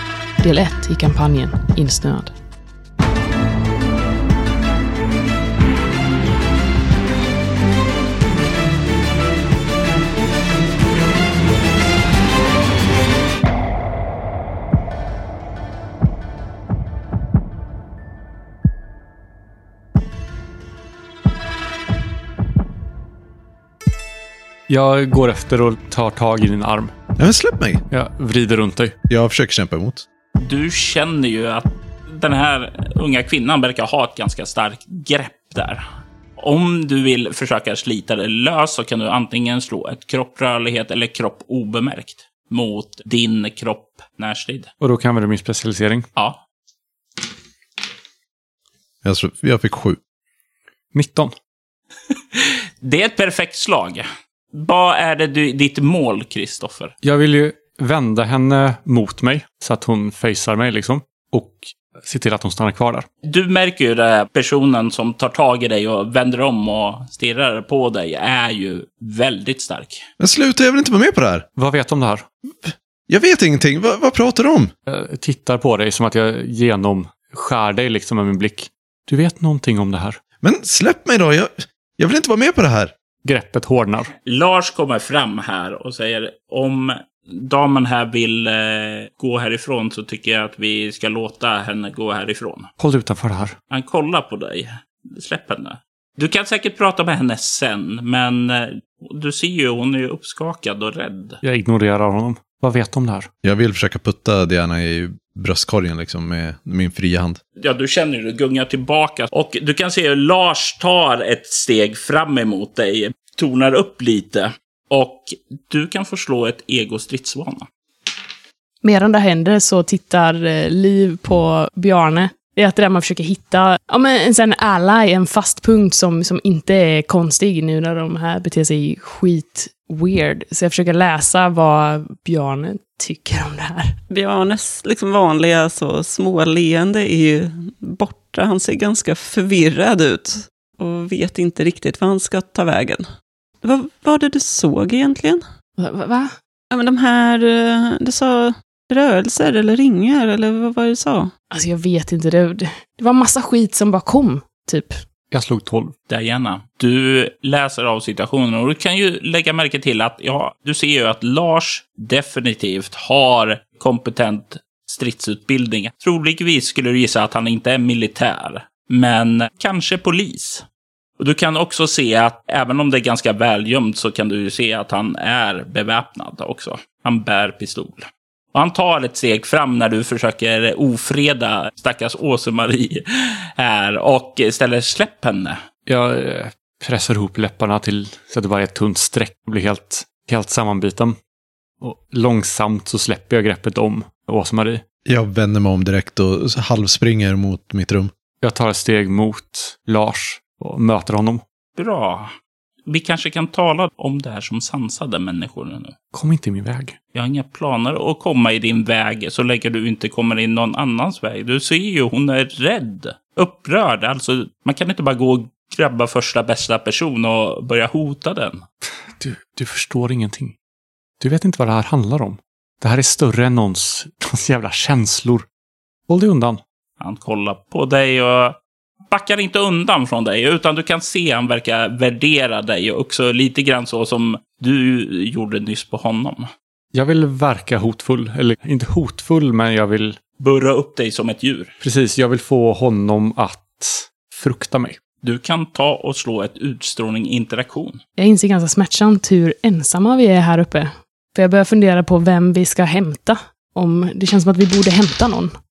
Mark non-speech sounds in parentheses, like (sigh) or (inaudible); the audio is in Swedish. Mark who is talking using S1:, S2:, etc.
S1: Del 1 i kampanjen Insnöad.
S2: Jag går efter och tar tag i din arm.
S3: Nej, men släpp mig!
S2: Jag vrider runt dig.
S3: Jag försöker kämpa emot.
S4: Du känner ju att den här unga kvinnan verkar ha ett ganska starkt grepp där. Om du vill försöka slita det lös så kan du antingen slå ett kropprörlighet eller kropp obemärkt mot din kropp närstrid.
S2: Och då kan vi min specialisering.
S4: Ja,
S3: Jag, slå- jag fick sju.
S2: 19. (laughs)
S4: det är ett perfekt slag. Vad är det du, ditt mål, Kristoffer?
S2: Jag vill ju vända henne mot mig så att hon facear mig liksom. Och se till att hon stannar kvar där.
S4: Du märker ju den här personen som tar tag i dig och vänder om och stirrar på dig är ju väldigt stark.
S3: Men sluta, jag vill inte vara med på det här.
S2: Vad vet du om det här?
S3: Jag vet ingenting. Va, vad pratar du om?
S2: Jag tittar på dig som att jag genomskär dig liksom med min blick. Du vet någonting om det här?
S3: Men släpp mig då. Jag, jag vill inte vara med på det här.
S2: Greppet hårdnar.
S4: Lars kommer fram här och säger om damen här vill eh, gå härifrån så tycker jag att vi ska låta henne gå härifrån.
S2: Håll utanför det här.
S4: Han kollar på dig. Släpp henne. Du kan säkert prata med henne sen, men eh, du ser ju, hon är ju uppskakad och rädd.
S2: Jag ignorerar honom. Vad vet du om det här?
S3: Jag vill försöka putta Diana i bröstkorgen liksom med min fria hand.
S4: Ja, du känner ju det gungar tillbaka. Och du kan se hur Lars tar ett steg fram emot dig, tonar upp lite. Och du kan få slå ett ego-stridsvana.
S1: Medan det händer så tittar eh, Liv på Bjarne. Det är att det där man försöker hitta ja, men en sån ally, en fast punkt som, som inte är konstig nu när de här beter sig skit weird. Så jag försöker läsa vad Bjarne tycker om det här.
S5: Bjarnes liksom vanliga så småleende är ju borta. Han ser ganska förvirrad ut och vet inte riktigt vad han ska ta vägen. Vad var det du såg egentligen?
S1: Va? va-?
S5: Ja, men de här, eh, du sa rörelser eller ringar, eller vad var det du sa?
S1: Alltså jag vet inte, det det var massa skit som bara kom, typ.
S2: Jag slog 12.
S4: Diana, du läser av situationen och du kan ju lägga märke till att, ja, du ser ju att Lars definitivt har kompetent stridsutbildning. Troligtvis skulle du gissa att han inte är militär, men kanske polis. Och du kan också se att även om det är ganska välgömt så kan du ju se att han är beväpnad också. Han bär pistol. Och han tar ett steg fram när du försöker ofreda stackars Åse-Marie här och ställer släpp henne.
S2: Jag eh, pressar ihop läpparna till så att det bara är ett tunt streck och blir helt, helt sammanbiten. Och långsamt så släpper jag greppet om Åsa-Marie.
S3: Jag vänder mig om direkt och halvspringer mot mitt rum.
S2: Jag tar ett steg mot Lars och möter honom.
S4: Bra. Vi kanske kan tala om det här som sansade människor nu.
S2: Kom inte i min väg.
S4: Jag har inga planer att komma i din väg så länge du inte kommer in någon annans väg. Du ser ju, hon är rädd. Upprörd. Alltså, man kan inte bara gå och grabba första bästa person och börja hota den.
S2: Du, du förstår ingenting. Du vet inte vad det här handlar om. Det här är större än någons, (laughs) någons jävla känslor. Håll dig undan.
S4: Han kollar på dig och backar inte undan från dig, utan du kan se han verkar värdera dig och också lite grann så som du gjorde nyss på honom.
S2: Jag vill verka hotfull. Eller inte hotfull, men jag vill...
S4: Burra upp dig som ett djur.
S2: Precis, jag vill få honom att frukta mig.
S4: Du kan ta och slå ett utstrålning interaktion.
S1: Jag inser ganska smärtsamt hur ensamma vi är här uppe. För jag börjar fundera på vem vi ska hämta. Om det känns som att vi borde hämta någon.